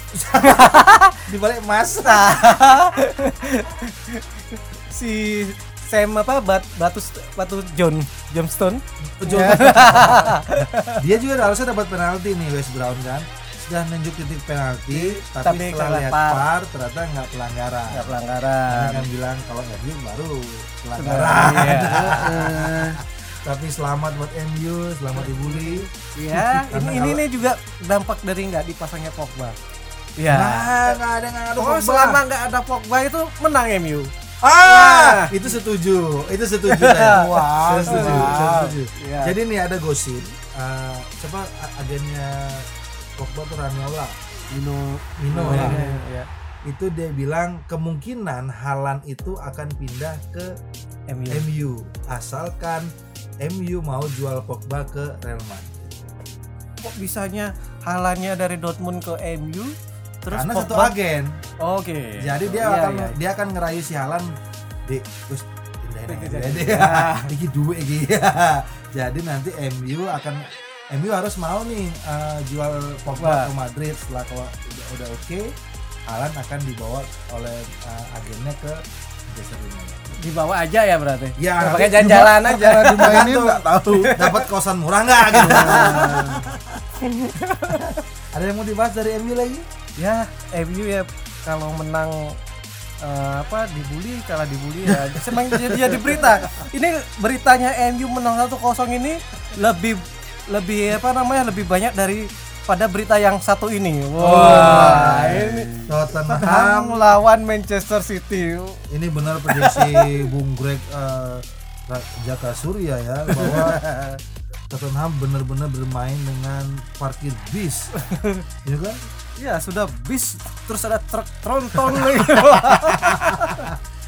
Di balik emas. si Sam apa bat, batu batu John Johnston Dia juga harusnya dapat penalti nih West Brown kan. Sudah nunjuk titik penalti, tapi, Tapi setelah lihat. VAR ternyata nggak pelanggaran. nggak pelanggaran kan bilang kalau MU baru pelanggaran. Iya. tapi selamat buat MU, selamat dibully. Iya, ini ini nih juga dampak dari nggak dipasangnya Pogba. Iya. Nah, nggak ada nggak ada. Oh, Pogba. selama nggak ada Pogba itu menang MU. Ah, itu setuju. Itu setuju saya. Wow, Saya setuju. wow. Saya setuju. Iya. Jadi nih ada gosip. eh, siapa a- agennya Pogba tuh Raniola, Mino Mino Oh, ya. iya, iya. Itu dia bilang kemungkinan Halan itu akan pindah ke MU. MU asalkan MU mau jual Pogba ke Real Madrid. Kok bisanya halannya dari Dortmund ke MU terus Karena satu agen. Oke. Jadi dia Iya, akan iya. dia akan ngerayu si Halan di terus deh. Iki duit iki. Jadi nanti MU akan MU harus mau nih eh, jual Pogba ke Madrid setelah kalau udah, udah oke. Halan akan dibawa oleh eh, agennya ke Manchester United. dibawa aja ya berarti. Ya, pakai jalan-jalan aja. Tergantung. nggak tahu. Dapat kosan murah nggak gitu. Ada yang mau dibahas dari MU lagi? Ya, MU ya kalau menang eh, apa dibully kalah dibully ya semang jadi jadi berita. Ini beritanya MU menang 1-0 ini lebih lebih apa namanya lebih banyak dari pada berita yang satu ini. Wah, ini Tottenham lawan Manchester City. ini benar prediksi Bung Greg Ra- Jaka Surya ya bahwa Tottenham benar-benar bermain dengan parkir bis ya kan Ya sudah bis terus ada truk tronton lagi.